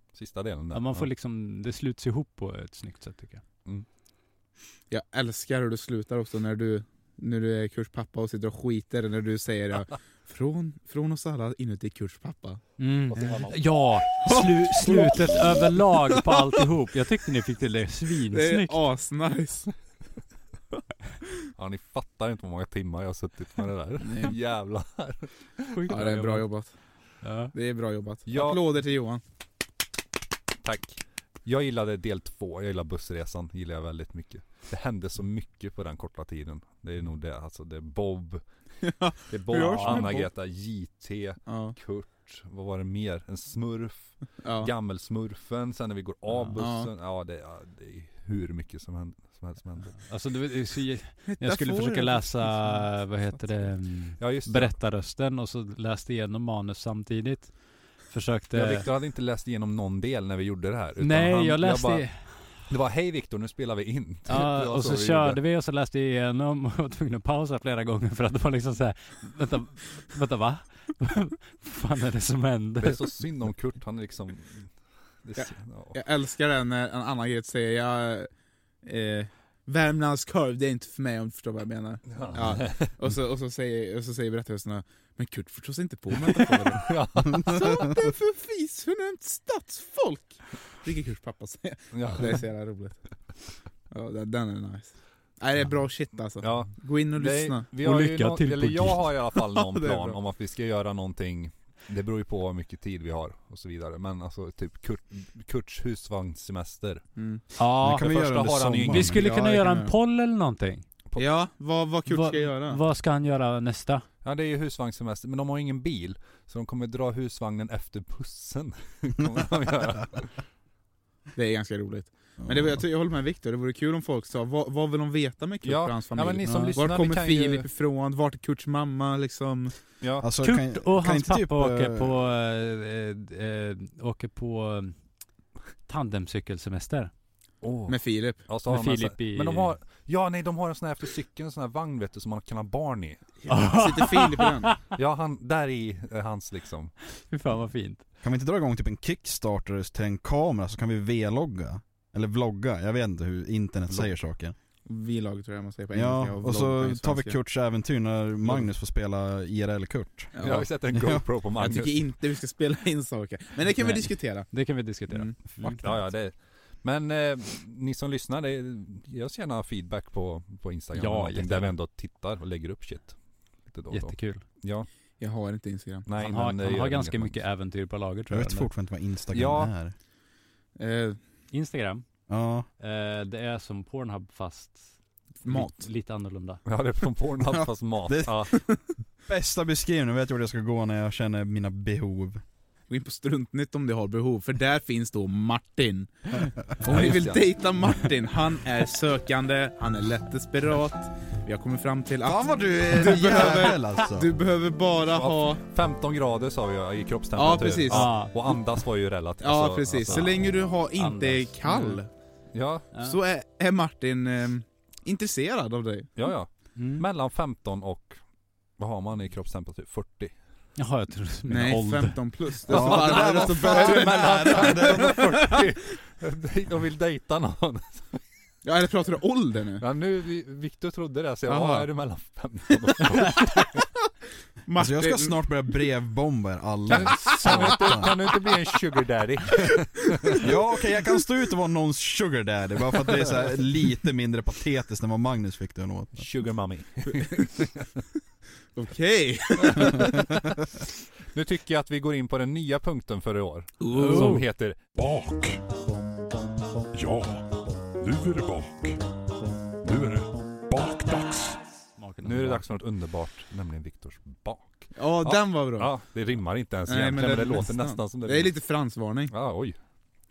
sista delen där. Ja, man får liksom, det sluts ihop på ett snyggt sätt tycker jag. Jag älskar hur du slutar också när du, när du är Kurs pappa och sitter och skiter när du säger ja, från, från oss alla inuti Kurs pappa. Mm. Och så har man- Ja, slu, slutet överlag på alltihop. Jag tyckte ni fick till det Det är svinsnyggt. asnice. Ja, ni fattar inte hur många timmar jag har suttit med det där. Jävlar. Sjukt Ja, det är bra jobbat. Ja. Det är bra jobbat. Ja. Applåder till Johan. Tack. Jag gillade del två, jag gillar bussresan, gillar jag väldigt mycket. Det hände så mycket på den korta tiden. Det är nog det, alltså det är Bob, det är Bob, görs med Anna-Greta, JT, Ja. Kurt, vad var det mer? En smurf, Ja. gammelsmurfen, sen när vi går av Ja. bussen. Ja, det, ja, det är hur mycket som händer. Som helst som händer. Alltså, det, det, är så- jag skulle försöka läsa, vad heter det, mm, Ja just det. berättarrösten och så läste igenom manus samtidigt. Försökte... Ja, Viktor hade inte läst igenom någon del när vi gjorde det här. utan eh, Nej, han- jag läste... bara, det var hej Viktor, nu spelar vi in. Typ, det Ja, var och så, vi körde gjorde. vi och så läste jag igenom och var tvungen att pausa flera gånger för att det var liksom så här, vänta, vänta va? Vad fan är det som händer? Det är så synd om Kurt, han är liksom... Det, är- ja. Jag älskar den när en annan grej säger jag, eh, Värmlandskorv, det är inte för mig om du förstår vad jag menar. Ja. Och, så, och, så säger, och så säger berättarrösterna, men Kurt förstår sig inte på mig. Ja. Sånt är för fisförnämt stadsfolk! Vilket Kurts pappa säger. Ja. Det är så jävla roligt. Ja, den, den är nice. Nej det är bra shit alltså. Ja, Gå in och det, lyssna. vi Och har ju lycka nå- till på eller jag Git. har i alla fall någon Ja, det är plan bra. om att vi ska göra någonting Det beror ju på hur mycket tid vi har och så vidare Men alltså typ Kurt, Kurts husvagnssemester Mm. Det Ja, kan vi det göra första under har han ju- sommaren. vi skulle Ja, kunna det göra kan en vi. poll eller någonting. Ja, vad, vad Kurt Vad- ska göra? Vad ska han göra nästa? Ja det är ju husvagnssemester, men de har ju ingen bil Så de kommer dra husvagnen efter bussen Kommer de göra. Det är ganska roligt. Men det, var- jag, tror- jag håller med Viktor, det vore kul om folk sa vad, vad vill de veta med Kurt Ja, och hans Ja familj? men ni som Ja. lyssnar, Var ni kommer kan Filip ju, ifrån? Vart är Kurts mamma liksom? ja. Alltså, Kurt kan- och kan hans inte pappa typ, åker eh, på, eh, eh, eh, åker på eh, tandemcykelsemester. Åh. med Filip. Ja, så Med har de en Filip sån- i- Men de har, ja nej de har en sån här efter cykeln, en sån här vagn vet du som man kan ha barn i. Sitter Filip i den? Ja han, där i är hans liksom. Fy fan vad fint. Kan vi inte dra igång typ en kickstarter till en kamera så kan vi vlogga? Eller vlogga, jag vet inte hur internet säger saker. V-lag tror jag man säger på engelska. Ja, och vlogg så på tar vi svenska. Kurts äventyr när Magnus får spela IRL-Kurt. Ja. Jag har ju sett en GoPro på Jag Magnus. tycker inte vi ska spela in saker. Men det kan vi Nej. diskutera. Det kan vi diskutera. Mm. Fuck Ja, ja, det. Men eh, ni som lyssnar, det, ge oss gärna feedback på, på Instagram. Ja, eller någonting, där jättegärna. vi ändå tittar och lägger upp shit. Lite då och då. Jättekul. Ja, Jag har inte Instagram. nej, han har, men det han gör har inget, ganska man- mycket äventyr på lager Jag tror jag. vet fortfarande inte vad Instagram Ja. är. Mm. Eh, Instagram, Ja, eh, det är som Pornhub fast mat. Lite, lite annorlunda. Ja, det är från Pornhub fast mat. Det- Ja, bästa beskrivningen, vet jag vart jag ska gå när jag känner mina behov. Gå in på Struntnytt om du har behov, för där finns då Martin. Om Ja, ni just vill ja. dejta Martin, han är sökande, han är lätt desperat. Vi har kommit fram till Fan att vad du är Du en jävel alltså! du behöver bara ha... 15 grader sa vi ja, i kroppstemperatur. Ja, precis. Ah, Och andas var ju relativt. Ja alltså, precis, alltså, Mm. så länge du har inte är Andas. kall ja, ja. så är, är Martin ehm, intresserad av dig. ja, ja. Mm. Mellan 15 och, vad har man i kroppstemperatur? 40. Jaha, jag trodde du menade Nej, ålder. 15 plus. Det är så Ja, det där varmare var desto fan bättre. nära! 40. De vill dejta någon. Ja, eller pratar du ålder nu? Ja, nu, vi- Victor trodde det, så jag, Jaha. ja, är du mellan 15 och 40? Alltså jag ska Martin- snart börja brevbomba er alla. Kan du, inte, Satan. kan du inte bli en sugar daddy? Ja okej, jag kan stå ut och vara någons sugar daddy bara för att det är så här lite mindre patetiskt än vad Magnus fick det att låta. Sugar mommy. Okej. Nu tycker jag att vi går in på den nya punkten för i år. Ooh. Som heter Bak. Ja, nu är det bak. Nu är det bakdags. Smaken av Nu är det mat. dags för något underbart, nämligen Viktors bak. Ja, Ja. den var bra. Ja, det rimmar inte ens Nej, egentligen, men men det, det är låter nästan. nästan som det. Det är lite fransvarning. Ja, oj.